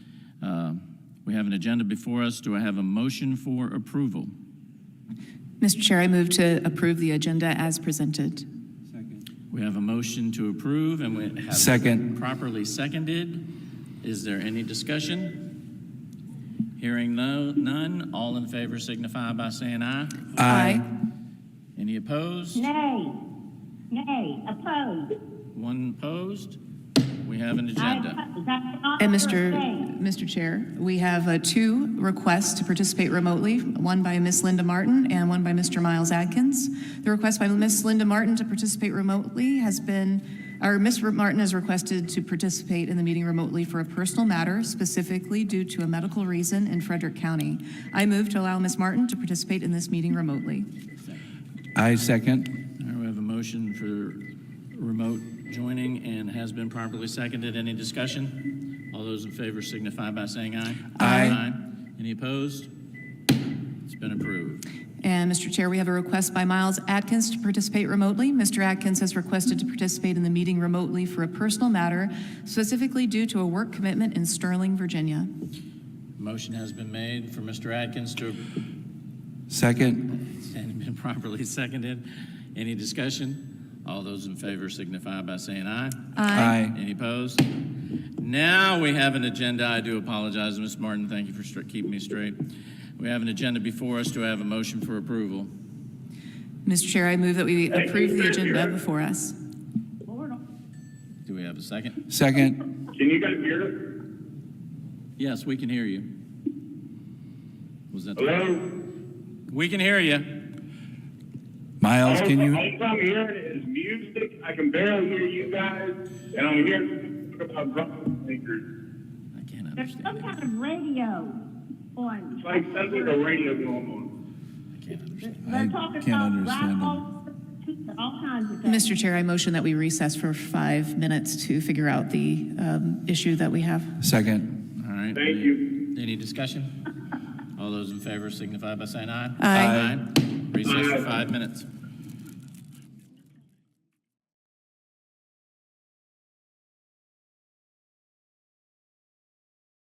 Uh, We have an agenda before us. Do I have a motion for approval? Mr. Chair, I move to approve the agenda as presented. We have a motion to approve, and we have. Second. Properly seconded. Is there any discussion? Hearing no, none, all in favor signify by saying aye. Aye. Any opposed? Nay. Nay, opposed. One opposed? We have an I agenda. oppose. That's not And first Mr. thing. Mr. Chair, we have uh, two requests to participate remotely, one by Ms. Linda Martin and one by Mr. Miles Adkins. The request by Ms. Linda Martin to participate remotely has been, or Ms. Martin has requested to participate in the meeting remotely for a personal matter, specifically due to a medical reason in Frederick County. I move to allow Ms. Martin to participate in this meeting remotely. I second. All right, we have a motion for remote joining and has been properly seconded. Any discussion? All those in favor signify by saying aye. Aye. Any opposed? It's been approved. And Mr. Chair, we have a request by Miles Atkins to participate remotely. Mr. Atkins has requested to participate in the meeting remotely for a personal matter, specifically due to a work commitment in Sterling, Virginia. Motion has been made for Mr. Atkins to, Second. and been properly seconded. Any discussion? All those in favor signify by saying aye. Aye. Any opposed? Now we have an agenda. I do apologize, Ms. Martin. Thank you for stra- keeping me straight. We have an agenda before us. Do I have a motion for approval? Mr. Chair, I move that we approve the agenda before us. Board, Do we have a second? Second. Can you guys hear us? Yes, we can hear you. Was that? the- Hello? We can hear you. Miles, all, can you? All I'm hearing is music. I can barely hear you guys, and I'm hearing talk about drum makers. I can't There's understand some it. kind of radio on. It's like sounds like a radio going on. I can't understand. They're talking can't about understand them. rattles, All kinds of things. Mr. Chair, I motion that we recess for five minutes to figure out the um, issue that we have. Second. All right. Thank any- you. Any discussion? All those in favor signify by saying aye. Aye. Aye. Recess for five minutes.